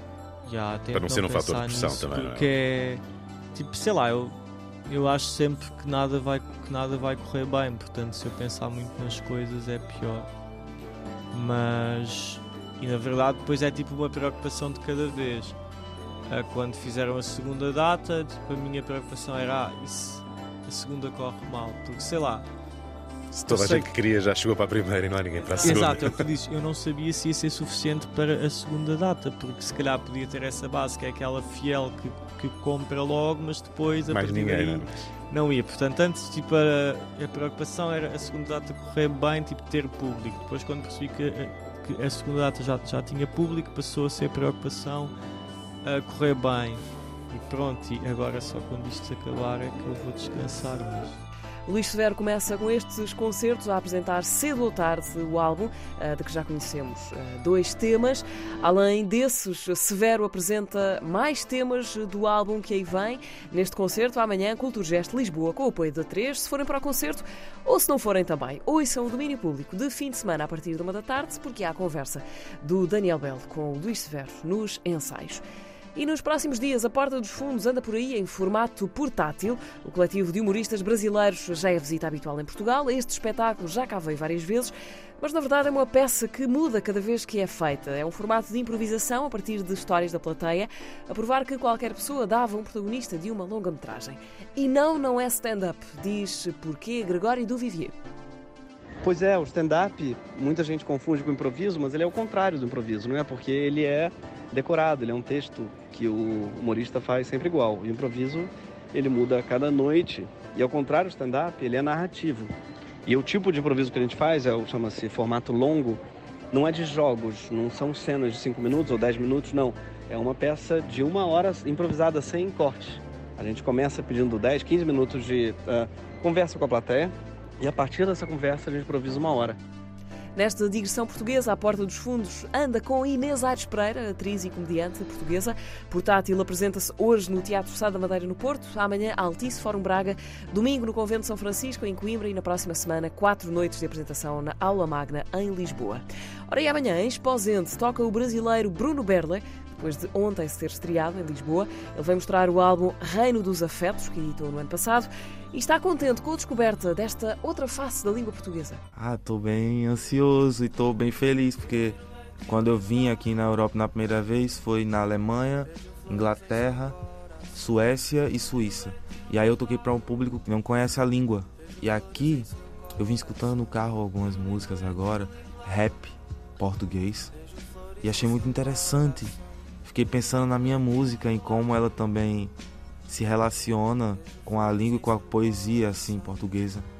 já, Para não ser um fator de pressão também, não é? Porque é, tipo, sei lá, eu, eu acho sempre que nada, vai, que nada vai correr bem, portanto, se eu pensar muito nas coisas é pior. Mas, e na verdade, depois é tipo uma preocupação de cada vez. Ah, quando fizeram a segunda data, tipo, a minha preocupação era, ah, isso a segunda corre mal. Porque sei lá. Se toda a gente que queria já chegou para a primeira e não há ninguém para a segunda. Exato, é o que disse. Eu não sabia se ia ser suficiente para a segunda data, porque se calhar podia ter essa base, que é aquela fiel que, que compra logo, mas depois a Mais partir ninguém, daí não. é? ia. Portanto, antes tipo, a, a preocupação era a segunda data correr bem, tipo ter público. Depois, quando percebi que a, que a segunda data já, já tinha público, passou a ser preocupação a correr bem. E pronto, e agora só quando isto acabar é que eu vou descansar. Mas... Luís Severo começa com estes concertos a apresentar cedo ou tarde o álbum, de que já conhecemos dois temas. Além desses, Severo apresenta mais temas do álbum que aí vem. Neste concerto, amanhã, Culturgest Lisboa, com o apoio da 3. Se forem para o concerto, ou se não forem também, ouçam o domínio público de fim de semana a partir de uma da tarde, porque há a conversa do Daniel Bell com o Luís Severo nos ensaios. E nos próximos dias, a Porta dos Fundos anda por aí em formato portátil. O coletivo de humoristas brasileiros já é visita habitual em Portugal. Este espetáculo já cá veio várias vezes, mas na verdade é uma peça que muda cada vez que é feita. É um formato de improvisação a partir de histórias da plateia, a provar que qualquer pessoa dava um protagonista de uma longa-metragem. E não, não é stand-up, diz porquê Gregório do Vivier. Pois é, o stand-up, muita gente confunde com improviso, mas ele é o contrário do improviso, não é? Porque ele é decorado, ele é um texto que o humorista faz sempre igual. O improviso, ele muda a cada noite, e ao contrário do stand-up, ele é narrativo. E o tipo de improviso que a gente faz, é o chama-se formato longo, não é de jogos, não são cenas de 5 minutos ou 10 minutos, não. É uma peça de uma hora improvisada sem corte. A gente começa pedindo 10, 15 minutos de uh, conversa com a plateia, e a partir dessa conversa a gente improvisa uma hora. Nesta digressão portuguesa, à porta dos fundos, anda com Inês Aires Pereira, atriz e comediante portuguesa. Portátil apresenta-se hoje no Teatro Sá da Madeira, no Porto. Amanhã, Altice Fórum Braga. Domingo, no Convento de São Francisco, em Coimbra. E na próxima semana, quatro noites de apresentação na Aula Magna, em Lisboa. Ora, e amanhã, em Exposente, toca o brasileiro Bruno Berle, depois de ontem se ter estreado em Lisboa. Ele vai mostrar o álbum Reino dos Afetos, que editou no ano passado, e está contente com a descoberta desta outra face da língua portuguesa. Ah, estou bem ansioso e estou bem feliz, porque quando eu vim aqui na Europa na primeira vez foi na Alemanha, Inglaterra, Suécia e Suíça. E aí eu toquei para um público que não conhece a língua. E aqui eu vim escutando no carro algumas músicas agora rap português e achei muito interessante. Fiquei pensando na minha música, em como ela também se relaciona com a língua e com a poesia assim portuguesa.